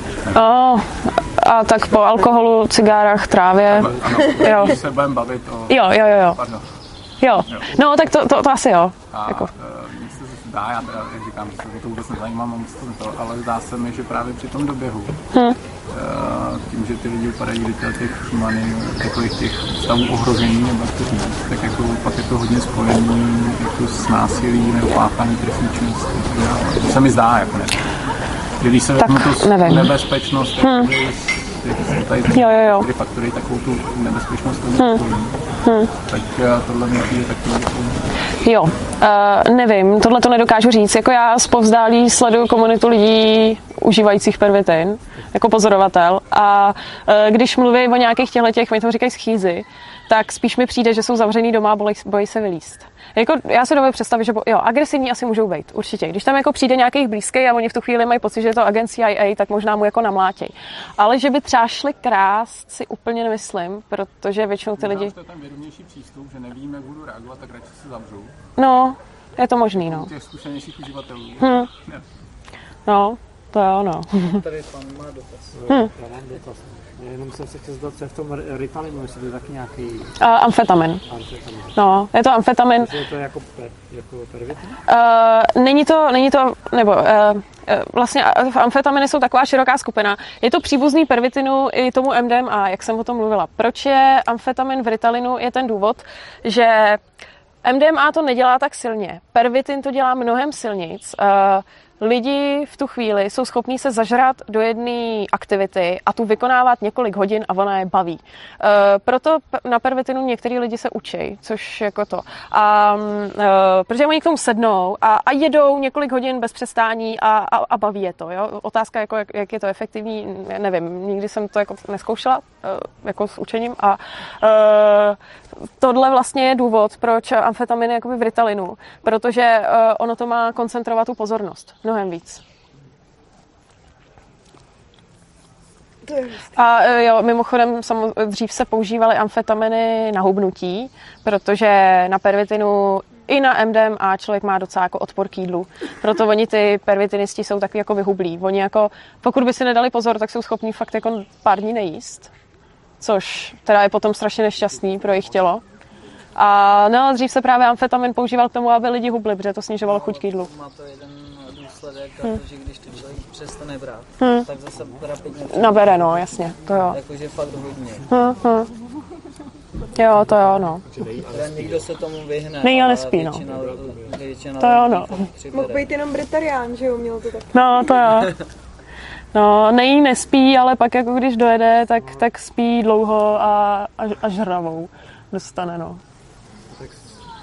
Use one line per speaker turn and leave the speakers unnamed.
Oh, a tak po alkoholu, cigárách, trávě.
Ano, jo. Když se budeme bavit o...
Jo, jo, jo. jo. Pardon. Jo, no tak to, to, to asi jo.
A, jako. Zdá, já teda říkám, že se to vůbec nezajímám, moc to, ale zdá se mi, že právě při tom doběhu, hmm. tím, že ty lidi upadají do těch many, takových těch stavů ohrožení nebo kteří, tak jako pak je to hodně spojený jako s násilí nebo páchání trestní činnosti. To se mi zdá, jako ne. Když se vezmu to nebezpečnost, hmm. tady,
jo, jo, jo.
faktory takovou tu nebezpečnost hmm. Hmm. tak eh, tohle mi je takový jako
Jo, uh, nevím, tohle to nedokážu říct. Jako já zpovzdálí sleduju komunitu lidí užívajících pervitin jako pozorovatel a e, když mluví o nějakých těchto těch, oni tomu říkají schýzy, tak spíš mi přijde, že jsou zavřený doma a bojí, bojí se vylíst. Jako, já si dovedu představit, že bo, jo, agresivní asi můžou být, určitě. Když tam jako přijde nějaký blízký a oni v tu chvíli mají pocit, že je to agent CIA, tak možná mu jako namlátěj. Ale že by třeba šli krást, si úplně nemyslím, protože většinou ty lidi...
To je ten vědomější přístup, že nevím, jak budu reagovat, tak radši se zavřu.
No, je to možný, no.
Těch zkušenějších uživatelů.
Hm. No, to jo, no.
Tady pan má dotaz.
Já mám dotaz. Jenom jsem se chtěl zeptat, co je v tom Ritalinu, jestli to je taky nějaký
Uh, amfetamin.
amfetamin.
No, je to amfetamin.
Je to jako, per, jako pervitin?
Uh, není to, není to, nebo uh, vlastně amfetaminy jsou taková široká skupina. Je to příbuzný pervitinu i tomu MDMA, jak jsem o tom mluvila. Proč je amfetamin v Ritalinu? Je ten důvod, že MDMA to nedělá tak silně. Pervitin to dělá mnohem silnic. Uh, lidi v tu chvíli jsou schopní se zažrat do jedné aktivity a tu vykonávat několik hodin a ona je baví. E, proto na pervitinu některý lidi se učí, což jako to. A, e, protože oni k tomu sednou a, a jedou několik hodin bez přestání a, a, a baví je to. Jo? Otázka, jako, jak, jak je to efektivní, nevím, nikdy jsem to jako neskoušela e, jako s učením a e, tohle vlastně je důvod, proč amfetamin je v Ritalinu, protože uh, ono to má koncentrovat tu pozornost mnohem víc. A uh, jo, mimochodem dřív se používaly amfetaminy na hubnutí, protože na pervitinu i na MDMA člověk má docela jako odpor k jídlu. Proto oni ty pervitinisti jsou takový jako vyhublí. Oni jako, pokud by si nedali pozor, tak jsou schopní fakt jako pár dní nejíst. Což teda je potom strašně nešťastný pro jejich tělo. A no, dřív se právě amfetamin používal k tomu, aby lidi hubli, protože to snižovalo chuť k jídlu.
Má to jeden důsledek, hm. že když to člověk přestane brát,
Hm.
tak zase rapidně
Nabere, no, jasně, to jo.
Jakože fakt hodně.
Hm, hm. Jo, to jo, no.
Někdo se tomu vyhne,
Nejí a
ale
nespí, no.
většina, většina
To jo, no.
Mohl být jenom britarián, že jo, měl to tak.
No, to jo. No, nejí, nespí, ale pak jako když dojede, tak, tak spí dlouho a, a, a žravou dostane, no.
Tak